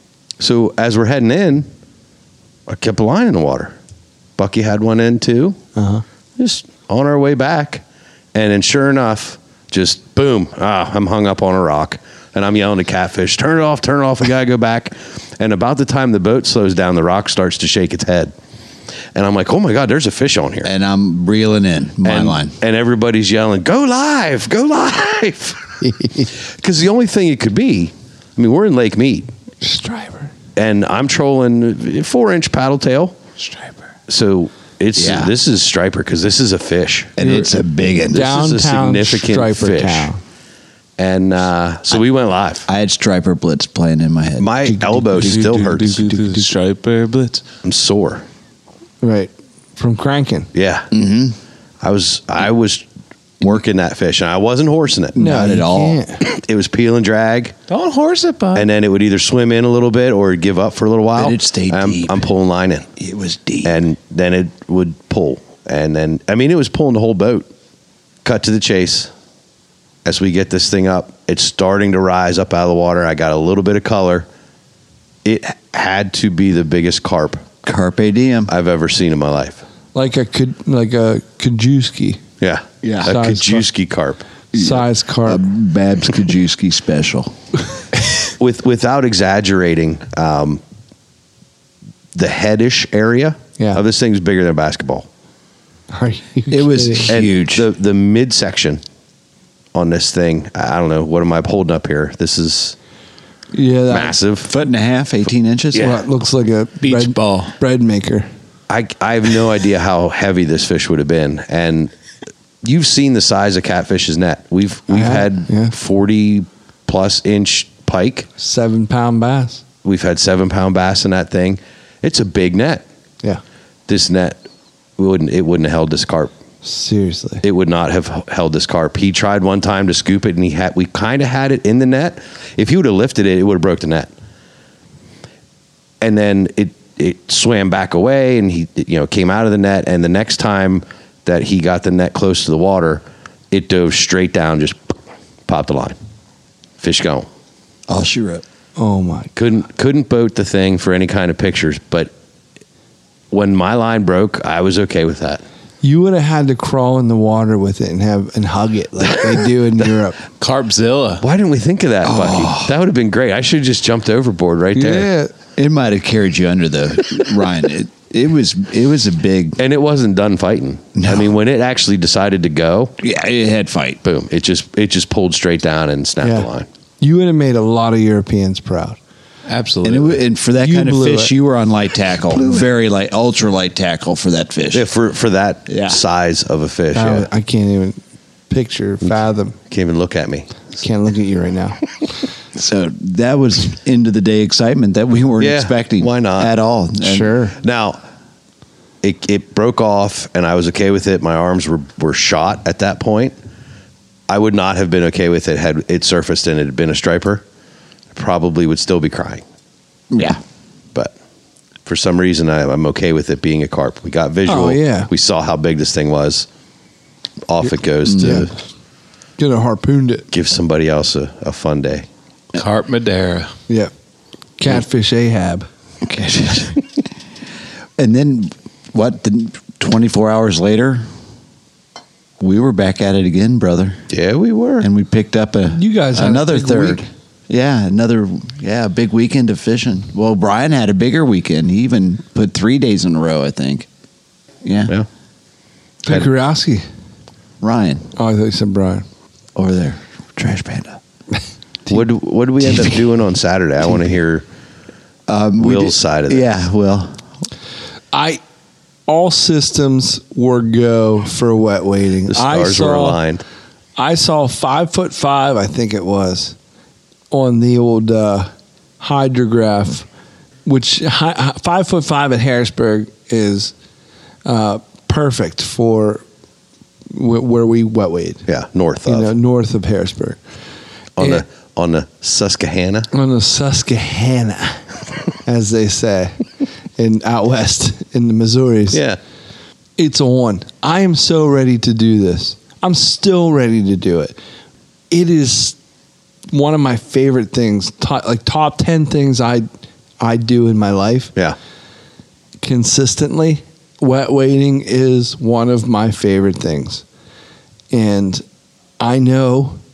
so as we're heading in, I kept a line in the water. Bucky had one in too. Uh-huh. Just on our way back. And then sure enough, just boom, ah, I'm hung up on a rock. And I'm yelling to catfish, turn it off, turn it off, we gotta go back. And about the time the boat slows down, the rock starts to shake its head. And I'm like, oh my God, there's a fish on here and I'm reeling in my and, line. and everybody's yelling, "Go live! Go live!" Because the only thing it could be, I mean, we're in Lake Mead, Striver. and I'm trolling four-inch paddle tail. Striver. So it's Yeah. this is striper because this is a fish, And it's a big one. This is a Downtown significant Striper fish. Town. and uh, so we went live. I had Striper Blitz playing in my head. My elbow still hurts. Striper blitz. I'm sore. Right. From cranking. Yeah. Mm-hmm. I was I was working that fish, and I wasn't horsing it. Not at you all. can't. It was peel and drag, Don't horse it, bud. and then it would either swim in a little bit or give up for a little while. But it stayed I'm, deep. I'm pulling line in, It was deep. and then it would pull, and then I mean it was pulling the whole boat. Cut to the chase. As we get this thing up, it's starting to rise up out of the water. I got a little bit of color. It had to be the biggest carp Carpe diem. I've ever seen in my life. Like a could like a Kajewski Yeah, Yeah. a Size car- Kajewski carp. size A carp. Uh, Babs Kajewski special. with without exaggerating, um, the headish area Yeah. of uh, this thing's bigger than a basketball. Are you It was kidding? And huge. The the midsection on this thing, I I don't know what am I holding up here. This is yeah, that massive. Foot and a half, 18 inches. well, it looks like a Beach bread, ball. bread maker. I I have no idea how heavy this fish would have been, and you've seen the size of catfish's net. We've we've have, had yeah. forty plus inch pike. Seven pound bass. We've had seven pound bass in that thing. It's a big net. Yeah. This net wouldn't it wouldn't have held this carp. Seriously. it would not have held this carp. He tried one time to scoop it, and he had we kind of had it in the net. If he would have lifted it, it would have broke the net. And then it it swam back away, and he it, you know came out of the net. And the next time that he got the net close to the water, it dove straight down, just popped the line. Fish gone. All she wrote. oh my. Couldn't couldn't boat the thing for any kind of pictures, but. When my line broke, I was okay with that. You would have had to crawl in the water with it and have and hug it like they do in Europe. Carpzilla. Why didn't we think of that, Oh. Bucky? That would have been great. I should have just jumped overboard right there. Yeah. It might have carried you under the Ryan. It, it was it was a big and it wasn't done fighting. No. I mean, when it actually decided to go, yeah, it had fight. boom! It just it just pulled straight down and snapped Yeah. the line. You would have made a lot of Europeans proud. And, Absolutely. it, wa- and for that You kind of blew fish, it. you were on light tackle, very light, ultra light tackle for that fish. Yeah, for for that Yeah. size of a fish, That yeah. was- I can't even picture, fathom. can't even look at me. Can't look at you right now. So that was end of the day excitement that we weren't Yeah, expecting. why not? at all? And sure. Now, it it broke off, and I was okay with it. My arms were were shot at that point. I would not have been okay with it had it surfaced and it had been a striper. I probably would still be crying. Yeah, but for some reason I, I'm okay with it being a carp. We got visual. Oh, yeah. We saw how big this thing was. Off it goes to Yeah. Could have harpooned it. give somebody else a, a fun day. Carp Madeira. Yeah. Catfish Ahab. Okay. and then what? The, Twenty four hours later, we were back at it again, brother, Yeah, we were. and we picked up a You guys had a another big third. week. Yeah, another yeah, a big weekend of fishing. Well, Brian had a bigger weekend. He even put three days in a row, I think. Yeah, Yeah. Had- Pekarowski. Ryan Oh, I thought you said Brian. over there, Trash Panda. what do- what did we end up doing on Saturday? I want to hear Um, we Will's did- side of it. Yeah, Will. I all systems were go for wet waiting. the I stars saw, were aligned. I saw five foot five, I think it was, on the old uh, hydrograph, which hi, hi- five foot five at Harrisburg is uh, perfect for w- where we wet wade. Yeah, north You of know, north of Harrisburg on yeah. the on the Susquehanna. on the Susquehanna, as they say, in out west in the Missouris. Yeah. it's on. I am so ready to do this. I'm still ready to do it. It is one of my favorite things, to- like top 10 things I I do in my life Yeah. consistently. Wet waiting is one of my favorite things. And I know,